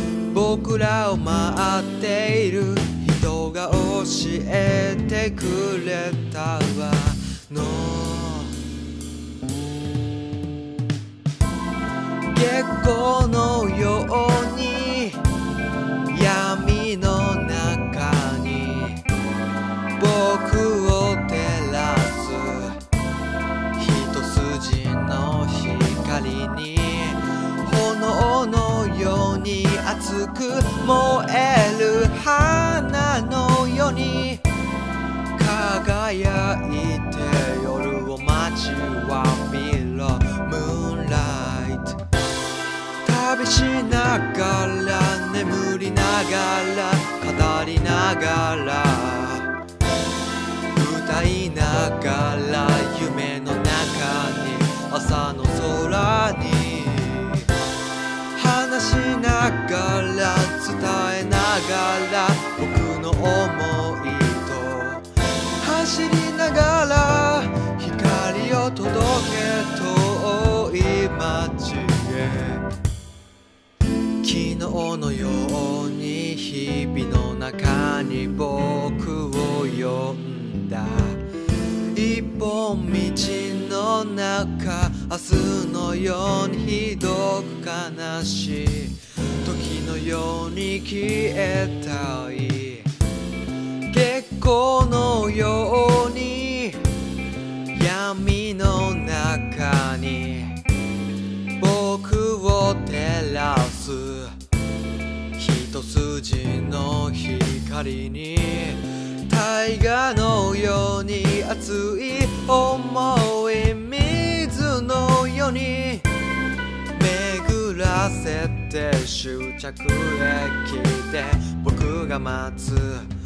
僕らを待っている人が教えてくれたわ No 月光のように闇の中に僕を照らす一筋の光に炎のように熱く燃える花のように輝いて夜を待ちわびろムーンライト旅しながら眠りながら語りながら歌いながら夢の中に朝の空に話しながら伝えながら僕の思いと走りながら光を届け遠い街へ昨日のように日々の中に僕を呼んだ一本道の中明日のようにひどく悲しい時のように消えたい月光のように闇の中に僕を照らす一筋の光に大河のように熱い思い水のように巡らせて終着駅で僕が待つ